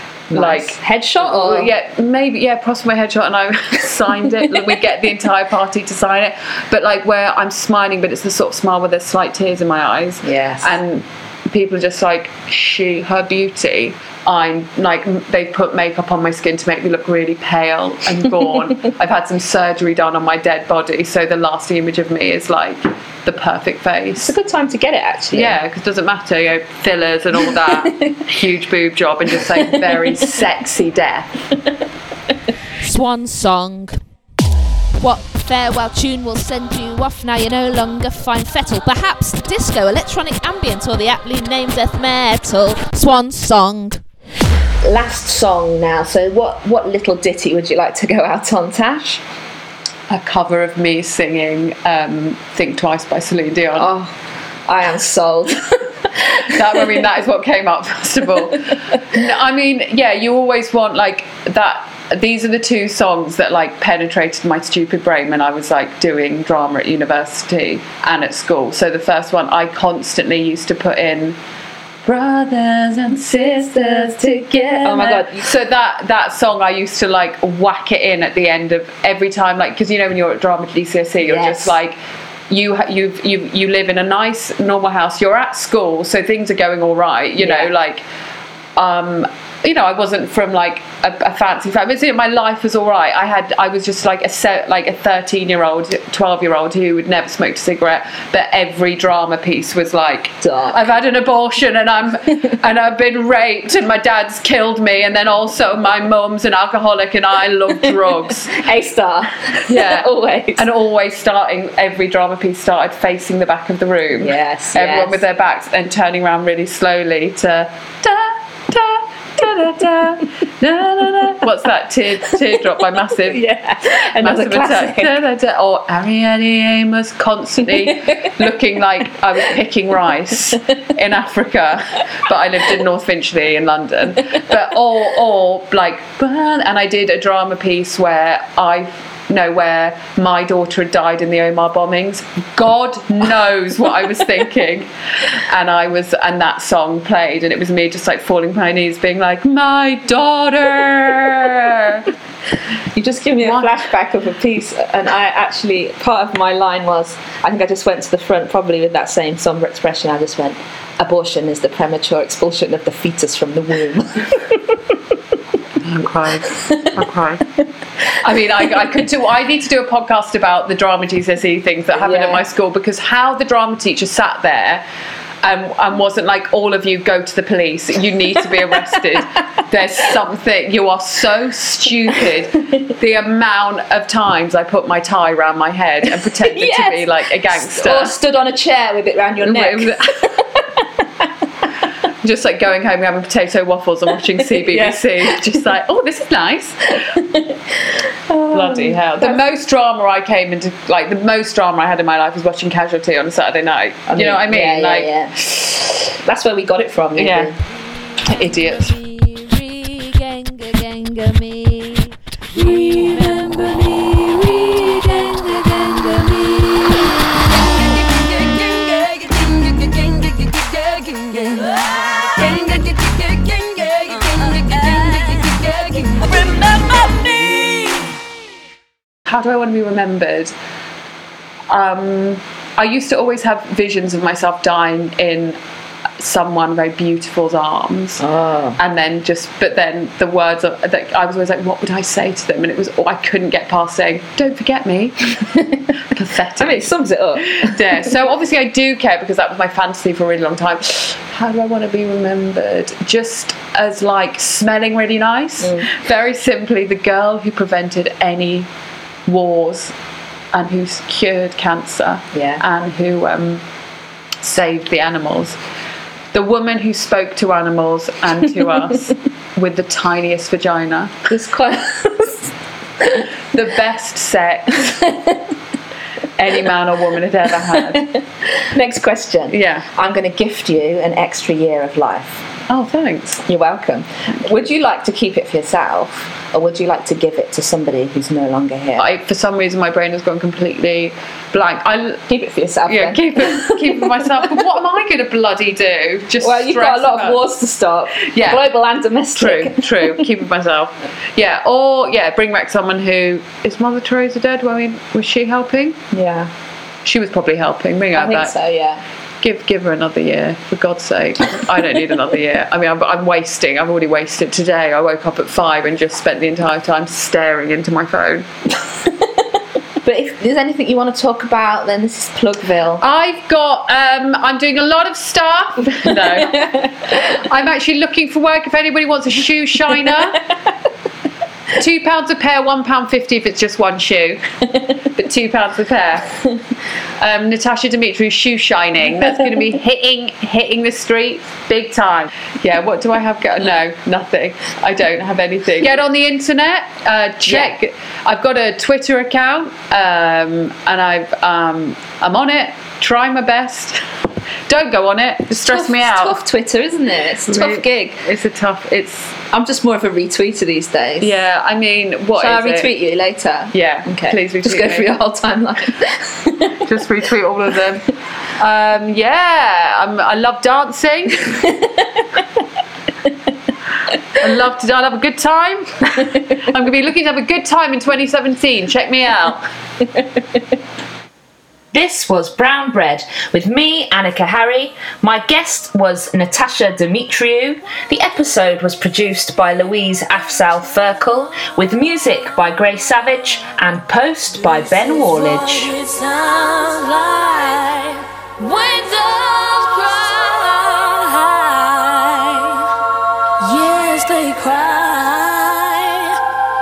Like Like headshot or yeah, maybe yeah, possibly my headshot, and I signed it. and we get the entire party to sign it, but like where I'm smiling, but it's the sort of smile where there's slight tears in my eyes. Yes. and people are just like she, her beauty. I'm like m- they put makeup on my skin to make me look really pale and gone I've had some surgery done on my dead body, so the last image of me is like the perfect face. It's a good time to get it actually. Yeah, because it doesn't matter, you know, fillers and all that, huge boob job, and just like very sexy death. Swan Song. What farewell tune will send you off now you no longer find fettle? Perhaps disco, electronic ambient, or the aptly named death metal. Swan Song. Last song now. So what what little ditty would you like to go out on, Tash? A cover of me singing um, "Think Twice" by Celine Dion. Oh, I am sold. That I mean, that is what came up first of all. I mean, yeah, you always want like that. These are the two songs that like penetrated my stupid brain when I was like doing drama at university and at school. So the first one I constantly used to put in brothers and sisters together. Oh my God. So that that song I used to like whack it in at the end of every time, like because you know when you're at drama at GCSE, you're Yes. just like you you you you live in a nice normal house. You're at school, so things are going all right. You know, like um you know, I wasn't from like a, a fancy family. So my life was all right. I had, I was just like a set, like a thirteen-year-old, twelve-year-old who would never smoked a cigarette. But every drama piece was like, Dark. I've had an abortion and I'm, and I've been raped and my dad's killed me and then also my mum's an alcoholic and I love drugs. A star. Yeah, Always. And always starting every drama piece started facing the back of the room. Yes, Everyone yes. with their backs and turning around really slowly to What's that? Tear teardrop by Massive. yeah. Another Massive Attack. classic. Da, da, da. Or oh, Ariane Amos constantly looking like I was picking rice in Africa, but I lived in North Finchley in London. But or or like burn, and I did a drama piece where I know where my daughter had died in the Omagh bombings. God knows what I was thinking. And I was and that song played and it was me just like falling to my knees being like, My daughter You just give me a flashback of a piece, and I actually part of my line was I think I just went to the front probably with that same somber expression. I just went, "Abortion is the premature expulsion of the fetus from the womb." I'm. I'm. I mean, I, I could do. I need to do a podcast about the drama GCSE things that happened Yeah. at my school because how the drama teacher sat there. And, and wasn't like all of you go to the police you need to be arrested there's something you are so stupid the amount of times i put my tie around my head and pretended to be like a gangster or stood on a chair with it around your neck. Just like going home having potato waffles and watching CBBC. Just like, oh, this is nice. Oh. Bloody hell. The most drama I came into, like, the most drama I had in my life was watching Casualty on a Saturday night. you know what I mean? Yeah, yeah, like, yeah. That's where we got it from. yeah. Nathan. How do I want to be remembered? Um, I used to always have visions of myself dying in someone very beautiful's arms. Oh. and then just but then the words of that I was always like what would I say to them and it was oh, I couldn't get past saying don't forget me pathetic I mean, it sums it up. yeah so obviously I do care because that was my fantasy for a really long time how do I want to be remembered just as like smelling really nice very simply the girl who prevented any wars and who cured cancer Yeah. and who um, saved the animals the woman who spoke to animals and to us with the tiniest vagina. There's quite. the best sex any man or woman had ever had. Next question. Yeah. I'm going to gift you an extra year of life. Oh, thanks. You're welcome. Would you like to keep it for yourself, or would you like to give it to somebody who's no longer here? I, for some reason, my brain has gone completely blank. I keep it for yourself. yeah, then. keep it, keep it for myself. But what am I going to bloody do? Just Well, you've got a lot of wars to stop. Yeah. Global and domestic. True, true. Keep it myself. Yeah, or yeah, bring back someone who is Mother Teresa dead? Well, I mean, was she helping? Yeah. She was probably helping. Bring her I think back. so, yeah. Give give her another year, for God's sake. I don't need another year. I mean, I'm, I'm wasting. I've already wasted today. I woke up at five and just spent the entire time staring into my phone. But if there's anything you want to talk about, then this is Plugville. I've got. Um, I'm doing a lot of stuff. No, I'm actually looking for work. If anybody wants a shoe shiner, two pounds a pair, one pound fifty if it's just one shoe, but two pounds a pair. Um, Natasha Dimitri shoe shining. That's going to be hitting hitting the street big time. Yeah. What do I have? Go- no, nothing. I don't have anything. Get on the internet. Uh, check. I've got a Twitter account, um, and I've um, I'm on it. Try my best. Don't go on it. It stress Tough- me it's out. Tough Twitter, isn't it? It's a tough Really- gig. It's a tough. It's I'm just more of a retweeter these days. yeah. I mean, what Shall I is it? retweet you later? Yeah, Okay. please Just go me. through your whole timeline. Just retweet all of them. Um, yeah, I'm, I love dancing. I love to. I love a good time. I'm going to be looking to have a good time in 2017. Check me out. This was Brown Bread with me, Annika Harry. My guest was Natasha Demetriou. The episode was produced by Louise Afsal Ferkel, with music by Gray Savage and post by Ben Wallage.